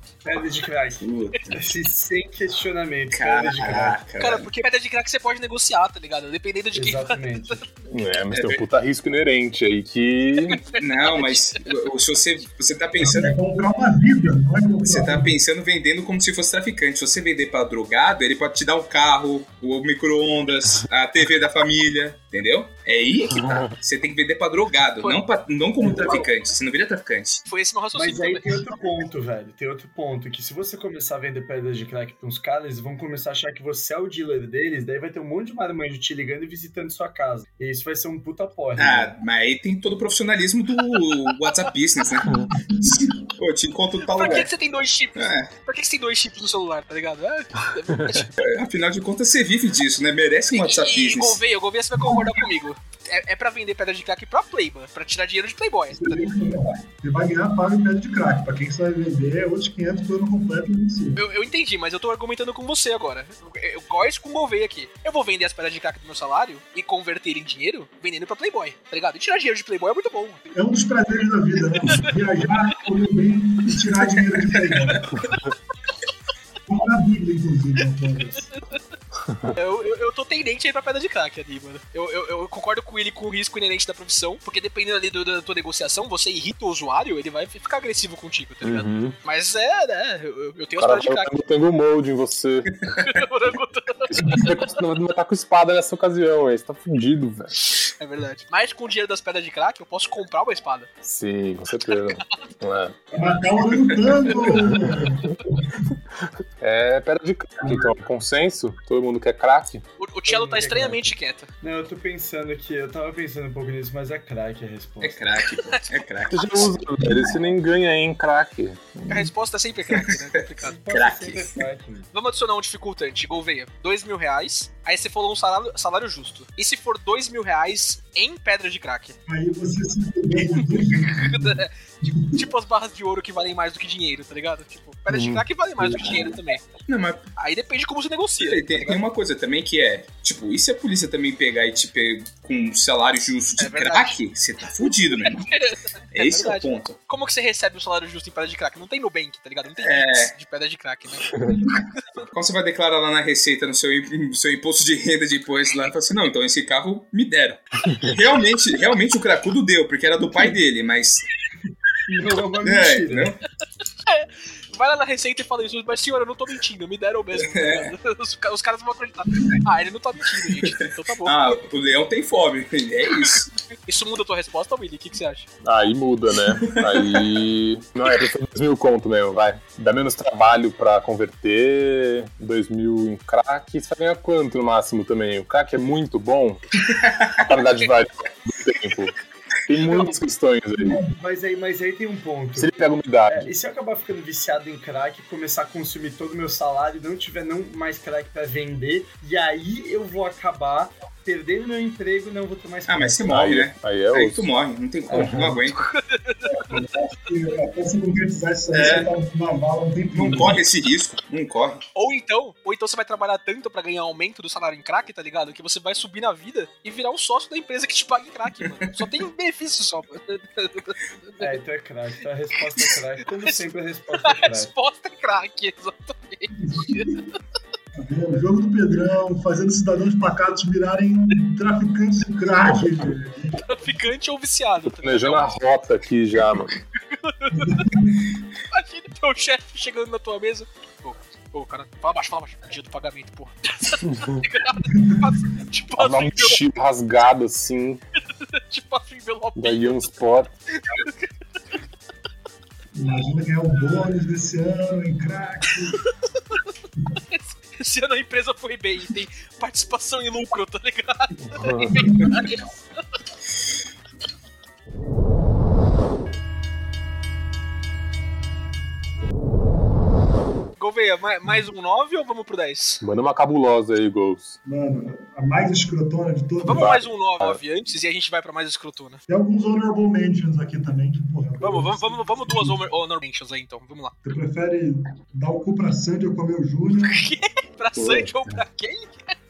Pedra é de crack. Puta. Esse sem questionamento. Pedra de crack. Caraca. Cara, velho. porque pedra de crack você pode negociar, tá ligado? Dependendo de quem. Exatamente. É, mas tem um puta risco inerente aí que. Não, mas o- o- se você, você tá pensando. É comprar uma vida, não é comprar Você tá pensando vendendo como se fosse traficante. Se você vender pra drogado, ele pode te dar o carro, o micro-ondas, a TV da família, entendeu? É aí que tá. Você tem que vender pra drogado, não, pra- não como traficante. Você não vira traficante. Foi esse meu raciocínio Mas aí também. tem outro ponto, velho. Tem outro ponto. Que se você começar a vender pedras de crack pra uns caras, eles vão começar a achar que você é o dealer deles, daí vai ter um monte de marmanjo te ligando e visitando sua casa. E isso vai ser um puta porra. Ah, mas aí tem todo o profissionalismo do WhatsApp Business, né? Pô, te encontro um em tal Pra que lugar. que você tem dois chips? É, Pra que que você tem dois chips no celular, tá ligado? É, afinal de contas, você vive disso, né? Merece um WhatsApp E, e Business. Gouveia, Gouveia, você vai concordar comigo. É, é pra vender pedra de crack pra Playboy, pra tirar dinheiro de Playboy. tá ligado? Você vai ganhar pago em pedra de crack. Pra quem você vai vender, é outros 500 por ano completo e 25. Eu, eu entendi, mas eu tô argumentando com você agora. Eu, eu gosto com o Gouveia aqui. Eu vou vender as pedras de crack do meu salário e converter em dinheiro vendendo pra Playboy, tá ligado? E tirar dinheiro de Playboy é muito bom. É um dos prazeres da vida, né? Viajar, comer bem e tirar dinheiro de pedra. Comprar Bíblia, inclusive, né, não pode. Eu, eu, eu tô tendente a ir pra pedra de crack ali, mano. Eu, eu, eu concordo com ele com o risco inerente da profissão, porque dependendo ali do- da tua negociação, você irrita o usuário, ele vai ficar agressivo contigo, tá ligado? Mas é, né? Eu, eu O tenho as Uhum. cara pedras de vai crack. botando um molde em você. Você não vai tá com espada nessa ocasião, aí você tá fudido, velho. É verdade. Mas com o dinheiro das pedras de crack, eu posso comprar uma espada. Sim, com certeza. Não é. Matar o orangotango! É pedra de crack, então. Consenso? é Todo mundo quer crack? O- O cello tá estranhamente quieto. Não, eu tô pensando aqui, eu tava pensando um pouco nisso, mas é crack a resposta. É craque, pô. É craque. Você já usa, velho. Você nem ganha em crack. A resposta é sempre crack, né? É complicado. Crack. Sempre é crack, mano. Vamos adicionar um dificultante, Gouveia. Dois mil reais. Aí você falou um salário, salário justo. E se for dois mil reais em pedra de crack? Aí você se né? entendeu. tipo, tipo as barras de ouro que valem mais do que dinheiro, tá ligado? Tipo, Hum. pedra de crack vale mais do que dinheiro também. Não, mas Aí depende de como você negocia. Tem, tem- tem uma coisa também que é, tipo, e se a polícia também pegar e te pegar com um salário justo de É verdade. craque, você tá fudido, meu irmão. É esse que é o verdade. ponto. Como que você recebe o salário justo em pedra de crack? Não tem Nubank, tá ligado? Não tem É. Pix de pedra de crack, né? Quando você vai declarar lá na receita, no seu, im- no seu imposto de renda de imposto lá, fala assim, não, então esse carro me deram. Realmente, realmente o cracudo deu, porque era do pai dele, mas... Não é uma É, mentira. entendeu? Vai lá na receita e fala isso, mas senhora, eu não tô mentindo, me deram mesmo. tá É. ligado? Os, ca- os caras vão acreditar. Ah, ele não tá mentindo, gente. Então tá bom. Ah, o leão tem fome, é isso. Isso muda a tua resposta, Willy? O que, que você acha? Aí muda, né? Aí. Não, é pra ser 2 mil conto mesmo, vai. Dá menos trabalho pra converter, 2 mil em crack. Você vai ganhar quanto no máximo também? O crack é muito bom, a qualidade varia do tempo. Tem muitas questões aí. Mas aí, mas aí tem um ponto. Se ele pega umidade, É, e se eu acabar ficando viciado em crack, começar a consumir todo o meu salário, não tiver não mais crack pra vender, e aí eu vou acabar perdendo meu emprego e não vou ter mais Ah, mas você morre, aí, né? aí é Aí outro. tu morre, não tem como, não aguenta. Até se concretizar isso aí, você É. tá numa mala um tempinho. Não corre esse risco, não corre. Ou então, ou então você vai trabalhar tanto pra ganhar aumento do salário em crack, tá ligado? Que você vai subir na vida e virar um sócio da empresa que te paga em crack, mano. Só tem benefício só. É, então é crack. Então a resposta é crack. Como sempre a resposta é A crack. resposta é crack, exatamente. O Tá jogo do Pedrão, fazendo cidadãos pacatos virarem traficantes de crack. Traficante ou viciado. tá ligado? Planejando a rota aqui já, mano. Imagina teu chefe chegando na tua mesa. Ô, ô, cara, fala baixo, fala baixo. Dia do pagamento, porra. Tá tipo, Tava assim, um chip rasgado assim, tipo assim, envelope. da Young Sport. Imagina ganhar um bônus desse ano em crack. Esse ano a empresa foi bem, tem participação em lucro, tá ligado? Gouveia, ma- mais um 9 ou vamos pro 10? Manda uma cabulosa aí, Gols. Mano, a mais escrotona de todas. Vamos mais um 9 antes e a gente vai pra mais escrotona. Tem alguns honorable mentions aqui também, que porra. Vamos, vamos, vamos, vamos duas honor honor mentions aí então, vamos lá. Tu prefere dar o cu pra Sandy ou comer o Júnior? Pra Sandy ou pra quem?